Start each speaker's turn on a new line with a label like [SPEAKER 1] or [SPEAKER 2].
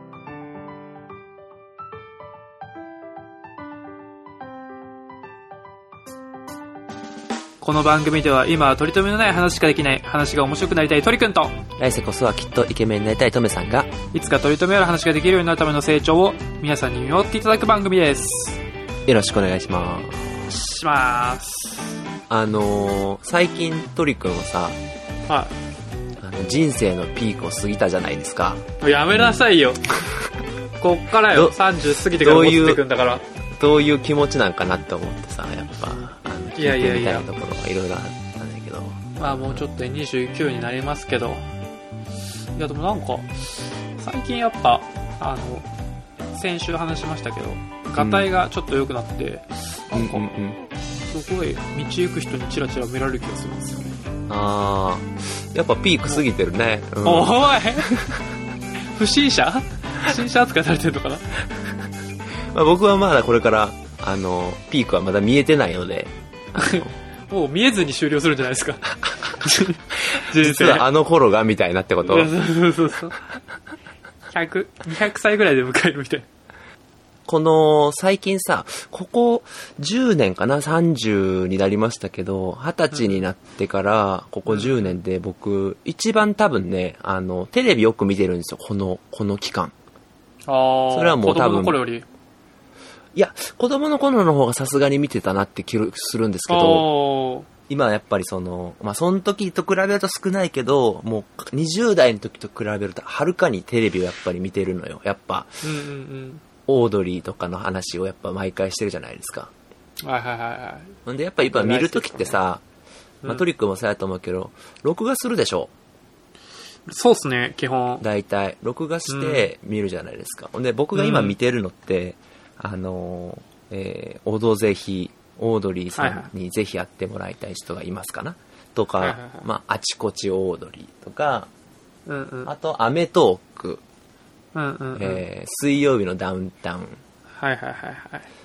[SPEAKER 1] この番組では今は取り留めのない話しかできない話が面白くなりたい鳥くんと
[SPEAKER 2] 来世こそはきっとイケメンになりたいトメさんが、
[SPEAKER 1] いつか取り留めある話ができるようになるための成長を皆さんに見守っていただく番組です。
[SPEAKER 2] よろしくお願いします。
[SPEAKER 1] します。
[SPEAKER 2] あのー、最近トリくんはさ、
[SPEAKER 1] は
[SPEAKER 2] あの人生のピークを過ぎたじゃないですか。
[SPEAKER 1] い。やめなさ いよ。こっからよ。
[SPEAKER 2] ど
[SPEAKER 1] 30過ぎてから
[SPEAKER 2] どう
[SPEAKER 1] 戻
[SPEAKER 2] いう
[SPEAKER 1] ってくんだから。
[SPEAKER 2] どういう気持ちなんかなって思ってさ、やっぱ、あの、
[SPEAKER 1] いや
[SPEAKER 2] 聞
[SPEAKER 1] い
[SPEAKER 2] い
[SPEAKER 1] や
[SPEAKER 2] て
[SPEAKER 1] い
[SPEAKER 2] みた
[SPEAKER 1] や
[SPEAKER 2] いところがいろいろあったんだけど、
[SPEAKER 1] まあもうちょっとで29になりますけど。いやでもなんか、最近やっぱ、あの、先週話しましたけど、ガタイがちょっと良くなって、なんか、
[SPEAKER 2] ん。
[SPEAKER 1] すごい道行く人にチラチラ見られる気がするんですよね。
[SPEAKER 2] あー、やっぱピーク過ぎてるね。うん
[SPEAKER 1] おい 不審者不審者扱いされてるのかな
[SPEAKER 2] まあ、僕はまだこれから、あの、ピークはまだ見えてないので、
[SPEAKER 1] もう見えずに終了するんじゃないですか。人
[SPEAKER 2] 実
[SPEAKER 1] 生。
[SPEAKER 2] はあの頃がみたいなってこと
[SPEAKER 1] そ。うそうそうそう。100、200歳ぐらいで迎えるみたいな。
[SPEAKER 2] この、最近さ、ここ10年かな、30になりましたけど、20歳になってから、ここ10年で僕、一番多分ね、あの、テレビよく見てるんですよ、この、この期間。
[SPEAKER 1] ああ。
[SPEAKER 2] それはもう多
[SPEAKER 1] 子供
[SPEAKER 2] 分
[SPEAKER 1] の頃より。
[SPEAKER 2] いや、子供の頃の方がさすがに見てたなって気がするんですけど、
[SPEAKER 1] あ
[SPEAKER 2] 今やっぱりその、まあ、その時と比べると少ないけど、もう20代の時と比べると、はるかにテレビをやっぱり見てるのよ。やっぱ、
[SPEAKER 1] あ。うんうん
[SPEAKER 2] オードリーとかの話をやっぱ毎回してるじゃないですか。
[SPEAKER 1] うん。はいはいはいはい。
[SPEAKER 2] ほんでやっぱ今見るときってさ、
[SPEAKER 1] うん
[SPEAKER 2] まあ、トリックもそうやと思うけど、録画するでしょ
[SPEAKER 1] そうっすね、基本。
[SPEAKER 2] 大体。録画して見るじゃないですか。ほんで僕が今見てるのって、あのー、えー、オドぜひ、オードリーさ
[SPEAKER 1] はいは
[SPEAKER 2] んにぜひやってもらいたい人がいますかなとか、
[SPEAKER 1] はいはいはい
[SPEAKER 2] まあ、あちこちオードリーとか、
[SPEAKER 1] うんうん。
[SPEAKER 2] あと、アメトーク、
[SPEAKER 1] うんうんうん。
[SPEAKER 2] えー、水曜日のダウンタウン、
[SPEAKER 1] はいはいはいは